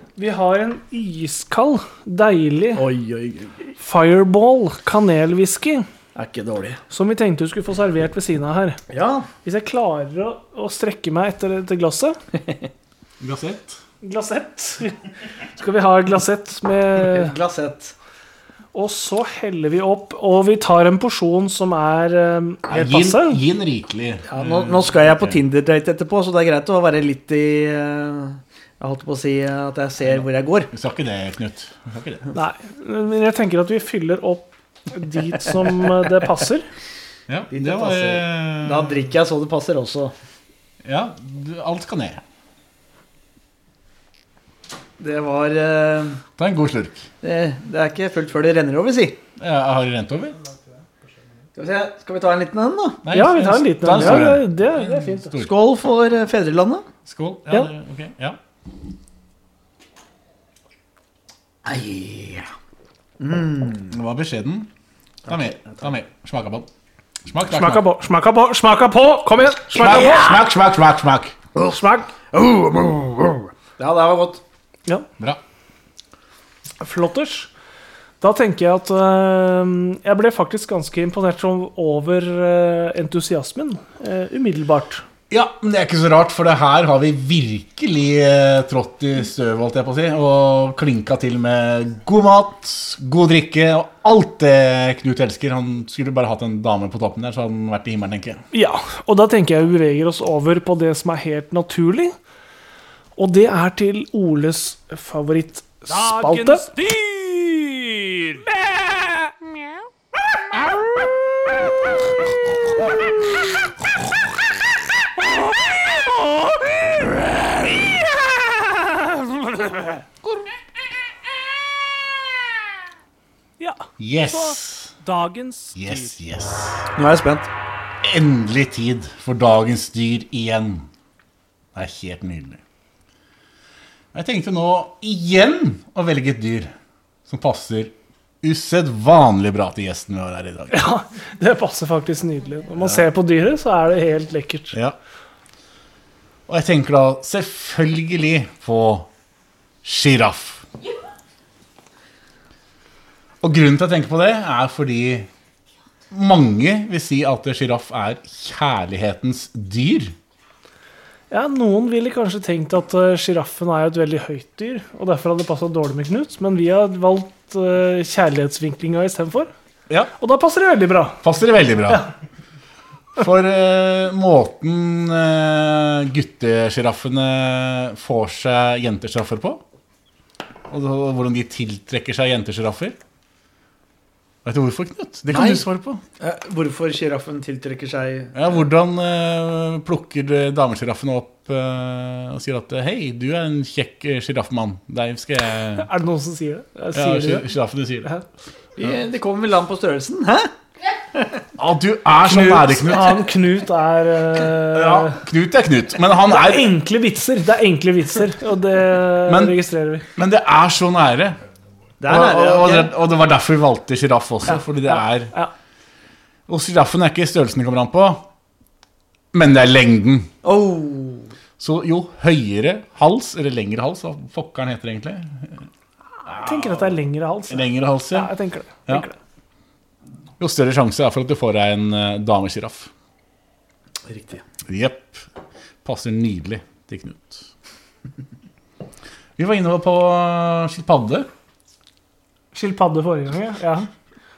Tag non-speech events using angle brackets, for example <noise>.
Vi har en iskald, deilig Oi, oi, oi. fireball kanelwhisky Er ikke dårlig. som vi tenkte du skulle få servert ved siden av her. Ja. Hvis jeg klarer å, å strekke meg etter dette glasset Gasett. Glassett. <laughs> Skal vi ha et glassett med Et glassett. Og så heller vi opp, og vi tar en porsjon som er eh, helt Gi passe. den- gi den rikelig. Ja, nå, nå skal jeg på Tinder-date etterpå, så det er greit å være litt i eh, Jeg holdt på å si eh, at jeg ser hvor jeg går. Vi sa ikke det, Knut. Vi sa ikke det. Nei, men jeg tenker at vi fyller opp dit som eh, det passer. Ja, Dit det jeg var passer. eh, Da drikker jeg så det passer også. Ja, du- alt skal ned. Det var eh, Ta en god slurk. det, det er ikke fullt før det renner over, si. Ja, har du rent over? Skal vi, se, skal vi ta en liten en, da? Nei, Ja, vi tar en liten ta en. Ja, stor det, en. det, det er fint. Stor. Skål for eh, fedrelandet. Skål. Ja. Ja, det- ok. Ja. Nei, ja. Den var beskjeden. Ta med. ta med. Smaka på den. Smak, smak, Smaka smak. på, smaka på, smaka på! Kom igjen! Smaka på! Smak, smak, smak, smak. Smak! Ja, det var godt. Ja, Bra. flotters. Da tenker jeg at eh, jeg ble faktisk ganske imponert som- over eh, entusiasmen eh, umiddelbart. Ja, men det er ikke så rart, for det her har vi virkelig eh, trådt i støv, holdt jeg på å si, og klinka til med god mat, god drikke og alt det Knut elsker. Han skulle bare hatt en dame på toppen der, så hadde han vært i himmelen, tenker jeg. Ja, og da tenker jeg vi beveger oss over på det som er helt naturlig. Og det er til Oles favorittspalte. Meow. Ja, Yes, dagens yes, yes. Nå er jeg spent. Endelig tid for dagens dyr igjen. Det er helt nydelig. Jeg tenkte nå igjen å velge et dyr som passer usedvanlig bra til gjesten vi har her i dag. Ja, <laughs> det passer faktisk nydelig. Når man ser på dyret, så er det helt lekkert. Ja. Og jeg tenker da selvfølgelig på sjiraff. Og grunnen til å tenke på det er fordi mange vil si at sjiraff er kjærlighetens dyr. Ja, Noen ville kanskje tenkt at eh, sjiraffen er jo et veldig høyt dyr, og derfor hadde det passa dårlig med Knut, men vi har valgt uh, kjærlighetsvinklinga istedenfor. Ja. Og da passer det veldig bra. Passer det veldig bra. For eh, måten uh, guttesjiraffene får seg jentesjiraffer på, og da, hvordan de tiltrekker seg jentesjiraffer Vet du hvorfor, Knut? Det kan Nei. du svare på. Eh, Hvorfor sjiraffen tiltrekker seg Ja, hvordan eh, plukker damesjiraffene opp eh, og sier at Hei, du er en kjekk eh, sjiraffmann. Deg skal jeg Er det noen som sier det? Jeg Ja, sier de det? sjiraffene sier det. Ja. Vi- Det kommer vel an på størrelsen. Hæ? Ja, du er sånn nære, Knut. Han Knut er eh, Ja, Knut er Knut, men han Det er er enkle vitser, det er enkle vitser, og det Men- registrerer vi. Men det er så nære. Der Og, er det. og, og, det, ok. og det var derfor vi valgte sjiraff også. Fordi det er Ja. Og sjiraffen er ikke størrelsen det kommer an på, men det er lengden. Oh. Så jo høyere hals, eller lengre hals, hva fokkeren heter det egentlig? Jeg tenker at det er lengre hals. Ja, Lengre hals, ja. jeg tenker det. Ja. Tenker det. Jo større sjanse er for at du får deg en eh, damesjiraff. Riktig. Jepp. Passer nydelig til Knut. Vi var inne på skilpadde. Skilpadde forrige gang, ja. ja.